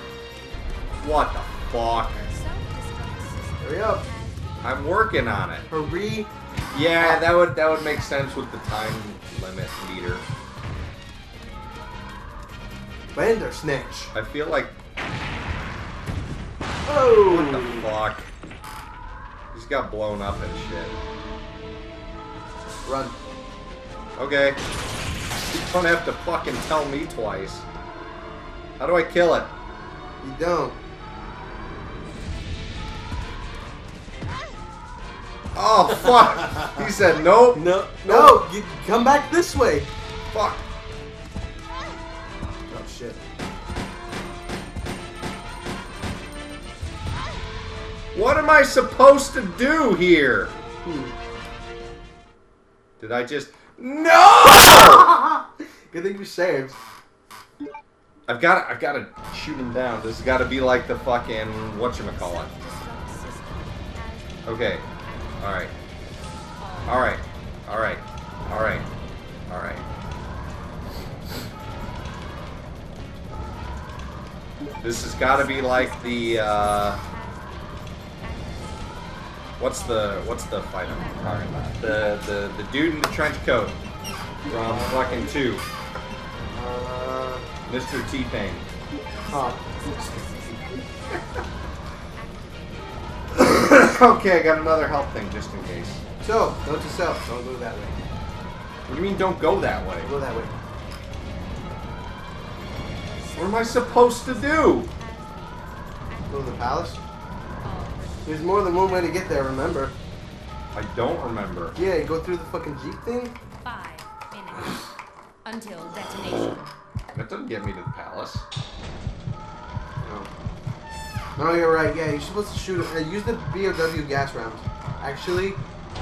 What the fuck? Hurry up. I'm working on it. Hurry. Yeah, that would that would make sense with the time limit meter. Bandersnatch. I feel like Oh. what the fuck? He's got blown up and shit. Run. Okay. You don't have to fucking tell me twice. How do I kill it? You don't. Oh fuck! he said nope. No. No. You come back this way. Fuck. Oh shit. What am I supposed to do here? Hmm. Did I just No! Good thing you saved. I've got I've got to shoot him down. This has got to be like the fucking whatchamacallit. self-destruct system has been Okay. All right. All right. All right. All right. All right. This has got to be like the uh What's the what's the fight I'm talking about? The the the dude in the trench coat from fucking two, Uh, Mr. T Pain. Okay, I got another health thing just in case. So, note to self, don't go that way. What do you mean don't go that way? Go that way. What am I supposed to do? Go to the palace. There's more than one way to get there, remember? I don't remember. Yeah, you go through the fucking jeep thing. Five minutes until detonation. That doesn't get me to the palace. No, no you're right. Yeah, you're supposed to shoot. Uh, use the BOW gas rounds. Actually,